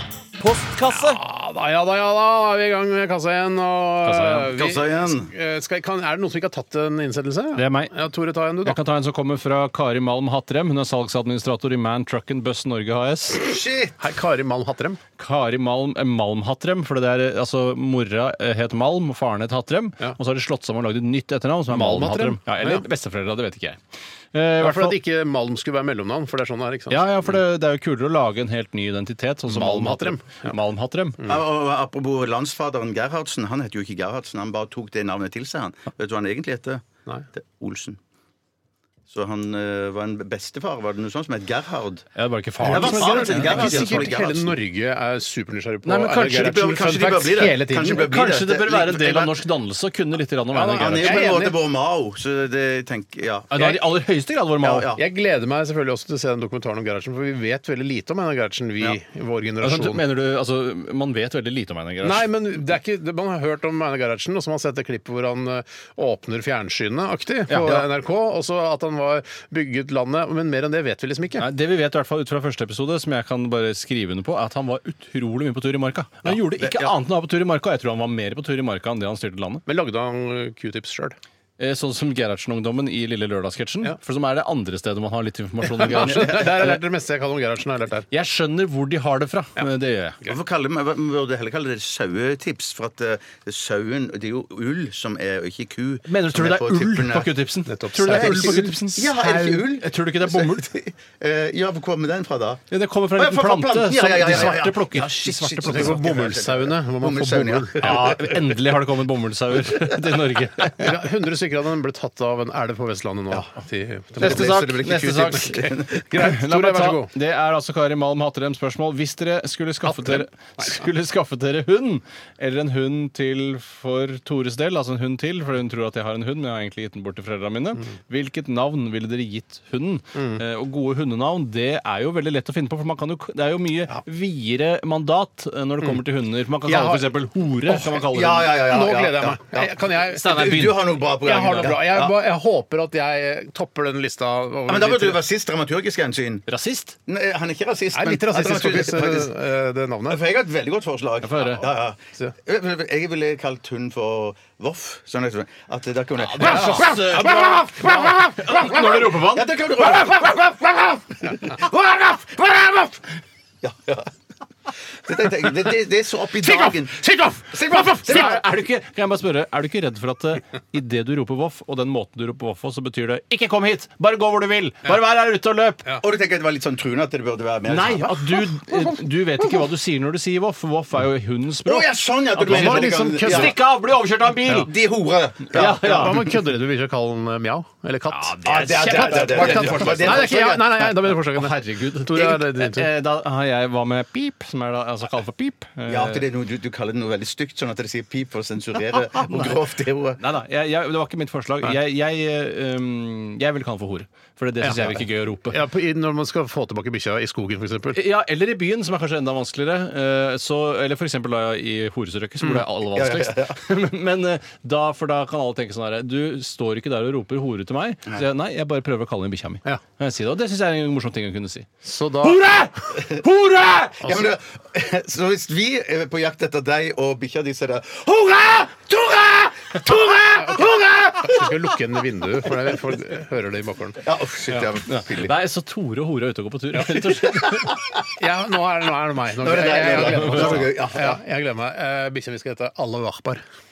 Postkasse. Ja da, ja da, ja da. Da er vi i gang med kassa igjen. Og Kassa vi- Kassa igjen. Eh, Skal, kan, er det noen som ikke har tatt en innsettelse? Det er meg. Ja, Tore, ta en du, da. Jeg kan ta en som kommer fra Kari Malm Hattrem. Hun er salgsadministrator i Man Truck and Buss Norge AS. Shit! Hei, Kari Malm Hattrem. Kari Malm eh, Malm Hattrem, for det er eh, altså mora eh, het Malm, og faren het Hattrem. Ja. Og så har de slått sammen og lagd et nytt etternavn, som er Malm Malm Hattrem. Hattrem. Ja, eller Ja. besteforeldra, det vet ikke jeg. Eh, i I hvert hvert fall at fall- ikke Malm skulle være mellomnavn, for det er sånn det er. ikke sant? ja, ja, for det, det er jo kulere å lage en helt ny identitet, sånn som Malm Malm Hattrem. Mm. Malm Hattrem. Ja, og Apropos landsfaderen Gerhardsen. Han heter jo ikke Gerhardsen, han bare tok det navnet til seg. han. Vet du hva han egentlig heter? Nei. Det er Olsen. Så han eh, var en bestefar, var det noe sånt som het Gerhard? Ja, det er bare ikke Ja, faren hva som faen? er Det Gerhard. Gerhardsen, er Gerhardsen, ikke Tore sikkert hele Gerhardsen. Norge er supernysgjerrig på Nei, men Einar kanskje de bør- Gerhardsen, kanskje fun de bør facts bli det. hele tiden. Kanskje de bør bli Kanskje det det. bør være en del av Jeg- norsk dannelse å kunne litt grann om Ja, Einar da, Han er jo på Gerhardsen. en Jeg er måte enig. vår Mao, så det tenker Ja. Ja, Da er de i aller høyeste grad vår Ja, Malm. ja. Jeg gleder meg selvfølgelig også til å se den dokumentaren om Gerhardsen, for vi vet veldig lite om Einar Gerhardsen, vi, Ja. vår Altså, generasjon. Mener du, altså, man vet veldig lite om Einar Nei, Gerhardsen. men det er ikke, det- man har hørt om Einar Gerhardsen, og så har man sett det klippet hvor han eh, åpner fjernsynet aktig på Ja. NRK, og så at han var bygget landet, men mer enn det vet vi liksom ikke. Nei, det vi vet i hvert fall ut fra første episode, som jeg kan bare skrive under på, er at han var utrolig mye på tur i marka. Han gjorde ikke annet enn å være på tur i marka. Jeg tror han var mer på tur i marka enn det han styrte landet. Men lagde han eh, Q-tips sjøl? Eh, Sånn som Gerhardsen-ungdommen i Lille Lørdag-sketsjen. Ja. For som er det andre stedet man har litt informasjon om Der Gerhardsen. har jeg lært det meste jeg kan om Gerhardsen. har jeg lært der. Jeg skjønner hvor de har det fra. men Det gjør jeg. Hvorfor kaller man, man burde heller kalle det sauetips? For at eh, sauen Det er jo ull som er, og ikke ku. Mener du, som tror du det på er ull tippene. på q-tipsen? Nettopp. Tror du det er Er det ull på ikke q-tipsen? ull? Ja, er det ikke ull? Jeg tror du ikke det er bomull? Eh, Ja, hvor kommer den fra da? Ja, Det kommer fra Å, en ja, liten fra- fra plante planten. Ja, som ja, ja, de ja, ja. svarte plukker. Ja, shit, De svarte shit, plukker. shit, Tenk på bomullsauene, hvor man får Bomullssauen, ja. bomull. Ja, endelig har det kommet bomullsauer til Norge. 100 stykker av dem ble tatt av en elv på Vestlandet nå. De- de- Neste de- sak. de- de- de- de- Neste sak. Greit. La Tore, meg vær så ta, god. det er altså Kari Malm Hattrem spørsmål. Hvis dere skulle skaffet dere, skulle skaffet dere hund, eller en hund til for Tores del, altså en hund til, for hun tror at jeg har en hund, men jeg har egentlig gitt den bort til foreldrene mine, hvilket navn ville dere gitt hunden? Eh, og gode hundenavn, det er jo veldig lett å finne på, for man kan jo, det er jo mye videre mandat eh, når det kommer til hunder. Man kan Jeg kalle har- det f.eks. hore. kan man kalle Ja, ja, hunden. ja, ja, Nå ja, ja, gleder jeg meg. ja. Jeg- Kan jeg Steinar, Du, begynn. du har noe bra program. Jeg har i det dag. bra. Jeg, Ja. bare, jeg håper at jeg eh, topper den lista. Over Ja, men da de burde tre. du være sist dramaturgisk hensyn. Rasist? Nei, han er ikke rasist, Jeg er litt men- rasistisk, dramaturgisk, faktisk, faktisk. eh, det navnet. For jeg har et veldig godt forslag. få høre. Ja, ja. Se. Jeg ville kalt hund for Voff. Sånn at at der kunne Når du roper på Ja, han? der kan du Ja, ja. Det, det, det, det, det er så opp i dagen. Så Er, er du ikke, kan jeg bare spørre, er du ikke redd for at uh, idet du roper voff, og den måten du roper voff på, så betyr det 'ikke kom hit', bare gå hvor du vil, bare vær her ute og løp? Og du tenker at det var litt sånn truende at det burde være mer Nei, sånn, at du, eh, du vet ikke hva du sier når du sier voff. Voff er jo hundens Å språk. ja, sånn, ja! Du du mener var det liksom kan- kødd- ja. Stikk av, bli overkjørt av en bil! De horer. Ja, ja. Hva med kødder du vil kalle den eh, mjau? Eller katt? Ja, det er- det er- det er- det er- Var Ah, det katt det er- det forslaget? er- Nei, det er ikke, ja, nei, nei, nei, da blir det forslaget. Herregud. Tore, er det din tur? Eh, Da har jeg hva med pip, som er da, altså kalt for pip. Eh, Ja, at det er noe, du, du kaller det noe veldig stygt, sånn at det sier pip for å sensurere hvor grovt det er. ordet. Nei da, jeg, jeg, det var ikke mitt forslag. Jeg, jeg, eh, um, jeg vil kalle den for hore. For det, det syns Ja. jeg virker gøy å rope. Ja, på, i- når man skal få tilbake bikkja i skogen, f.eks. Ja, eller i byen, som er kanskje enda vanskeligere. Eh, Så, eller for eksempel da i Horesrøkket, som ble aller vanskeligst. Men eh, da, for da kan alle tenke sånn her Du står ikke der og roper 'hore' til meg. Så jeg, nei, jeg bare prøver å kalle inn bikkja mi. Ja. Kan jeg Si det, og det syns jeg er en morsom ting å kunne si. Så Ah. da Hore! Hore! Ja, men, det- så hvis vi er på jakt etter deg og bikkja di, så er det Hurra! Tora! Tore! Tore! Du skal lukke igjen vinduet, for det- folk hører det i bakgrunnen. Ja, uff, shit, jeg var pillig. Nei, så Tore og Hore er ute og går på tur. rett og slett. Ja, nå er det, nå er det meg. Nå, er det deg, jeg, det er jeg, jeg, deg. gleder Det er meg. så gøy, ja. Ja, jeg gleder meg. Eh, Bikkja mi skal hete Allah Akbar.